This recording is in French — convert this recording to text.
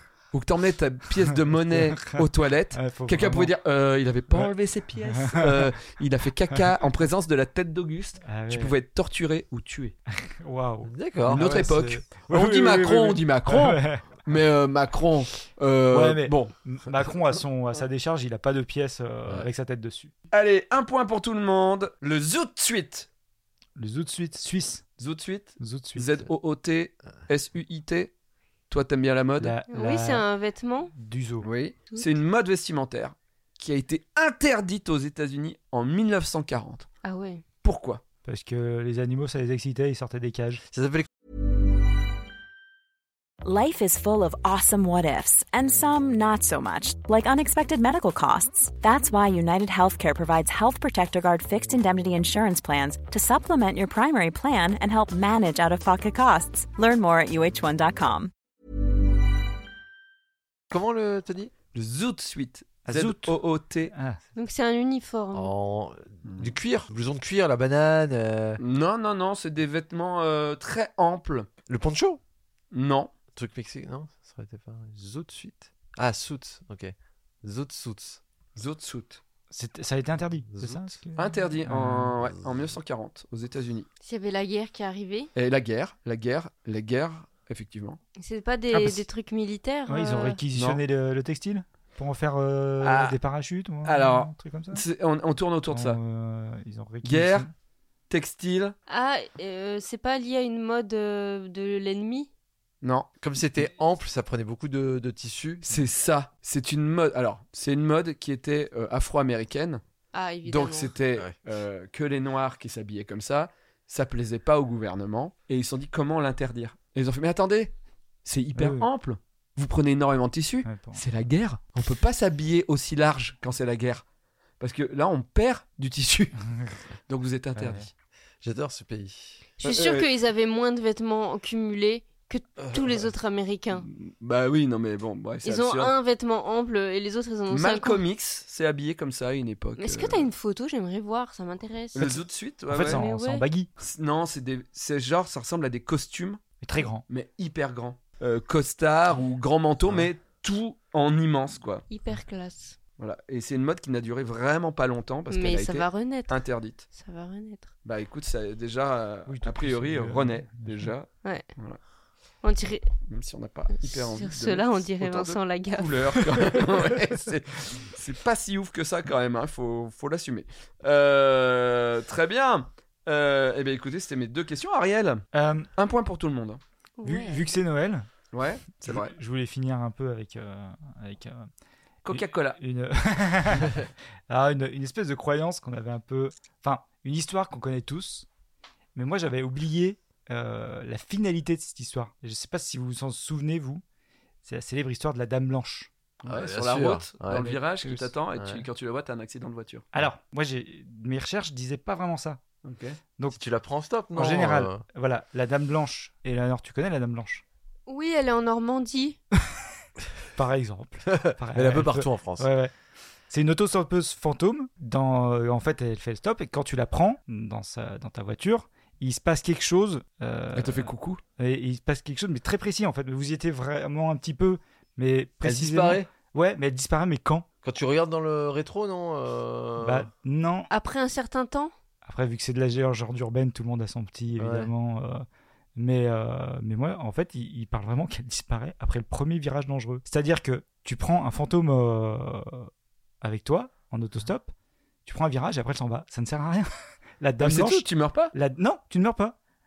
ou que t'emmenais ta pièce de monnaie aux toilettes, Ouais, faut quelqu'un vraiment- pouvait dire euh, il avait pas Ouais. enlevé ses pièces, euh, il a fait caca en présence de la tête d'Auguste. Ah Tu ouais. pouvais être torturé ou tué. Waouh. D'accord. Une Ah autre ouais, époque. c'est- on dit Oui, oui, oui, Macron, oui, oui. on dit Macron, Ouais. mais euh, Macron. euh, Ouais, mais- Bon, Macron, à, son, à sa décharge, il a pas de pièce euh, Ouais. avec sa tête dessus. allez, un point pour tout le monde. Le zoot suite. Le zout suite suisse. Zoot suite. Zout suite. Z o o t s u i t. Toi, t'aimes bien la mode. La- Oui, la- c'est un vêtement. Du zoo. Oui. C'est une mode vestimentaire qui a été interdite aux États-Unis en 1940. Ah ouais. Pourquoi Parce que les animaux, ça les excitait, ils sortaient des cages. Ça s'appelle Life is full of awesome what ifs, and some not so much, like unexpected medical costs. That's why United Healthcare provides Health Protector Guard fixed indemnity insurance plans to supplement your primary plan and help manage out of pocket costs. Learn more at uh1.com. comment le Tony Le zoot suite. Ah, Z zoot. o o t. Ah, Donc c'est un uniforme. Oh. En du cuir, blouson de cuir, la banane, euh, Non, non, non, c'est des vêtements euh, très amples. le poncho, Non. truc mexique, non Ça aurait été pas zout suite. Ah suits, ok. Zout suits. Zoot suit. c'était- ça a été interdit, c'est ça Zout. Interdit en, ouais, en 1940 aux États-Unis. S'il y avait la guerre qui arrivait, Et la guerre, la guerre, la guerre, effectivement. c'est pas des, Ah, bah, c'est- des trucs militaires. Ouais, ils ont euh, réquisitionné le, le textile pour en faire euh, Ah. des parachutes ou un, Alors, un truc comme ça. C'est- On, on tourne autour de ça. Euh, ils ont Guerre. réquisitionné- Textile, Ah, euh, c'est pas lié à une mode euh, de l'ennemi non. Comme c'était ample, ça prenait beaucoup de, de tissu. C'est ça. C'est une mode. Alors, c'est une mode qui était euh, afro-américaine. Ah, évidemment. Donc c'était Ouais. euh, que les noirs qui s'habillaient comme ça, ça plaisait pas au gouvernement et ils se sont dit comment l'interdire. Et ils ont fait mais attendez, c'est hyper Ouais, ouais. ample. Vous prenez énormément de tissus, Ouais, pour- c'est la guerre. On peut pas s'habiller aussi large quand c'est la guerre parce que là on perd du tissu. Donc vous êtes interdit. J'adore ce pays. Je suis sûre Euh, qu'ils avaient moins de vêtements cumulés que Euh, tous les autres Américains. Bah oui, non mais bon, bref, c'est Ils ont absurde. un vêtement ample et les autres, ils en ont cinq. Malcolm X s'est habillé comme ça à une époque. Est-ce euh, que t'as une photo J'aimerais voir, ça m'intéresse. le zoo de suite ouais, en fait, ouais. c'est Mais en, c'est en ouais. baggy. C'est- Non, c'est des... c'est genre, ça ressemble à des costumes Mais très grand. mais hyper grand. Euh, costard ou grand manteau, Ouais. mais tout en immense, quoi. Hyper classe. Voilà. Et c'est une mode qui n'a duré vraiment pas longtemps parce qu'elle Mais a ça été va renaître. interdite. Ça va renaître. Bah écoute, ça, déjà, euh, Oui, tout a priori, plus, c'est, euh, renaît bien déjà, On dirait... même si on n'a pas hyper envie. Sur de cela, mettre on dirait autant de Vincent Lagarde. couleurs, quand même. Ouais, c'est, c'est pas si ouf que ça quand même, hein. faut, faut l'assumer. Euh, très bien. Euh, eh bien écoutez, c'était mes deux questions. Ariel, Euh, un point pour tout le monde. hein. vu, Ouais. vu que c'est Noël, Ouais, c'est je- vrai. Je voulais finir un peu avec, euh, avec euh, Coca-Cola. une... Ah, une, une espèce de croyance qu'on avait un peu. Enfin, une histoire qu'on connaît tous. Mais moi, j'avais oublié euh, la finalité de cette histoire. Et Je ne sais pas si vous vous en souvenez, vous. C'est la célèbre histoire de la Dame Blanche. Ouais, Ouais, sur bien la sûr. route, Ouais. dans le virage, qui Plus. t'attend, et tu- Ouais. quand tu le vois, t'as un accident de voiture. Alors, moi, j'ai mes recherches disaient pas vraiment ça. Ok. Si tu la prends en stop, non en général, euh, voilà, la Dame Blanche. Et alors, tu connais la Dame Blanche Oui, elle est en Normandie. Par exemple. Par- Elle est un peu partout en France. Ouais, ouais. C'est une auto-stoppeuse fantôme. Dans, euh, en fait, elle fait le stop et quand tu la prends dans, sa, dans ta voiture, il se passe quelque chose. euh, coucou. et il se passe quelque chose, mais très précis en fait. Mais Vous y étiez vraiment un petit peu, mais Elle précisément. disparaît. Ouais, mais elle disparaît, mais quand Quand tu regardes dans le rétro, non euh, Bah non. Après un certain temps Après, vu que c'est de la gé- genre urbaine, tout le monde a son petit, Ouais. évidemment. euh, mais, euh, mais moi, en fait, il, il parle vraiment qu'elle disparaît après le premier virage dangereux. C'est-à-dire que tu prends un fantôme euh, avec toi, en autostop, tu prends un virage et après elle s'en va. Ça ne sert à rien. La Ah, dame c'est blanche. tout, tu meurs pas. la- Non, tu ne meurs pas.